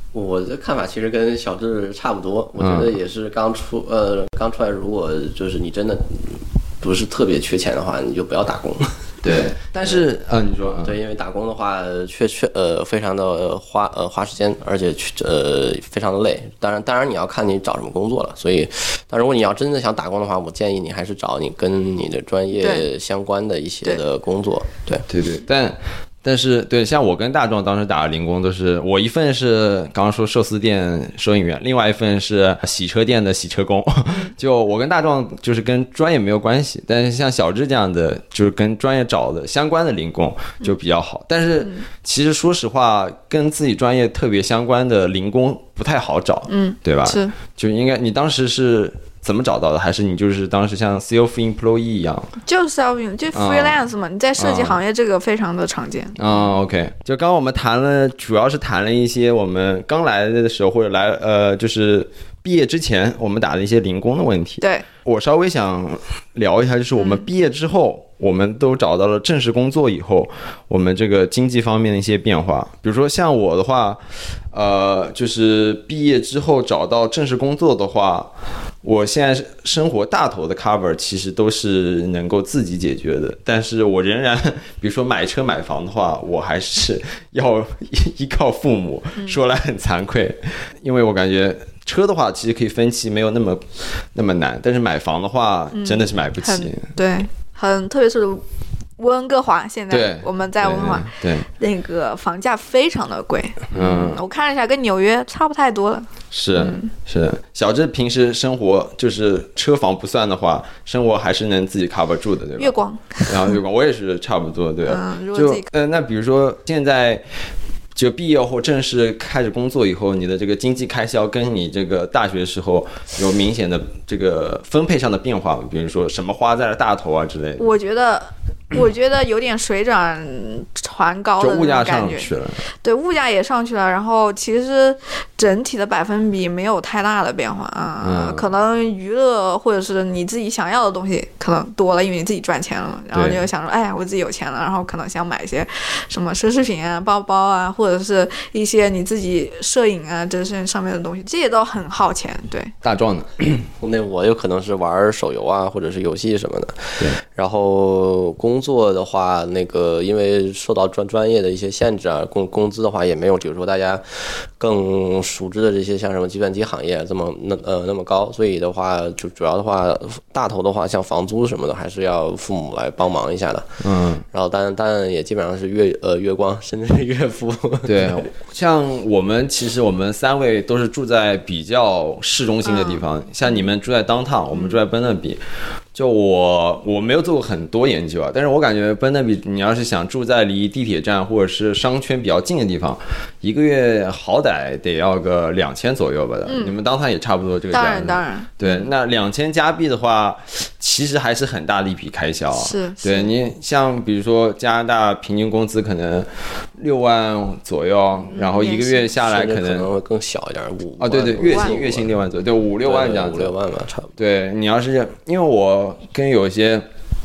我的看法其实跟小智差不多，我觉嗯得也是刚出呃刚出来，如果就是你真的不是特别缺钱的话，你就不要打工。对，但是啊，你说，嗯对，因为打工的话，确确呃非常的花呃花时间，而且去呃非常的累。当然，当然你要看你找什么工作了。所以，但如果你要真的想打工的话，我建议你还是找你跟你的专业相关的一些的工作。对，对对，但但是对，像我跟大壮当时打的零工都是，我一份是刚刚说寿司店收银员，另外一份是洗车店的洗车工。就我跟大壮就是跟专业没有关系，但是像小智这样的，就是跟专业找的相关的零工就比较好。但是其实说实话，跟自己专业特别相关的零工不太好找，嗯，对吧？是就应该你当时是。怎么找到的？还是你就是当时像 self employee 一样？就是 self 就 freelance 嘛，你在设计行业这个非常的常见。嗯，OK，就刚刚我们谈了，主要是谈了一些我们刚来的时候或者来呃，就是毕业之前我们打的一些零工的问题。对，我稍微想聊一下，就是我们毕业之后，我们都找到了正式工作以后，我们这个经济方面的一些变化。比如说像我的话，呃，就是毕业之后找到正式工作的话，我现在是生活大头的 cover 其实都是能够自己解决的，但是我仍然，比如说买车买房的话，我还是要依依靠父母。说来很惭愧，因为我感觉车的话其实可以分期，没有那么那么难，但是买房的话真的是买不起。对，很特别是温哥华，现在，我们在温哥华，对，对那个房价非常的贵。嗯，我看了一下，跟纽约差不太多了。是是。小智平时生活就是车房不算的话，生活还是能自己 cover 住的，对吧？月光，然后月光，我也是差不多，对吧？嗯，如果自己就呃，那比如说现在。就毕业后正式开始工作以后，你的这个经济开销跟你这个大学时候有明显的这个分配上的变化吗？比如说什么花在了大头啊之类的，我觉得，我觉得有点水涨船高的那就物价种感觉。上去了。对，物价也上去了，然后其实整体的百分比没有太大的变化啊，嗯可能娱乐或者是你自己想要的东西可能多了，因为你自己赚钱了嘛，然后你就想说，哎，我自己有钱了，然后可能想买一些什么奢侈品啊、包包啊，或者是一些你自己摄影啊这些上面的东西，这些都很耗钱，对。大壮呢？那我有可能是玩手游啊，或者是游戏什么的。对。然后工作的话，那个因为受到专专业的一些限制啊，工工资的话也没有，比如说大家更熟知的这些像什么计算机行业这么那呃那么高，所以的话就主要的话大头的话像房租什么的还是要父母来帮忙一下的。嗯，然后但但也基本上是月呃月光，甚至是月付。对，像我们其实我们三位都是住在比较市中心的地方，像你们住在 downtown，我们住在奔乐比。就我我没有做过很多研究啊，但是我感觉奔乐比，你要是想住在离地铁站或者是商圈比较近的地方，一个月好歹得要个两千左右吧的。你们 downtown 也差不多这个价。当然，当然，对，那两千加币的话，其实还是很大的一笔开销。是对你像比如说加拿大平均工资可能六万左右，然后一个月下来可能可能会更小一点，五啊，对对，月薪月薪六万左右，对五六万这样子。五六万吧，差不多。对你要是因为我跟有一些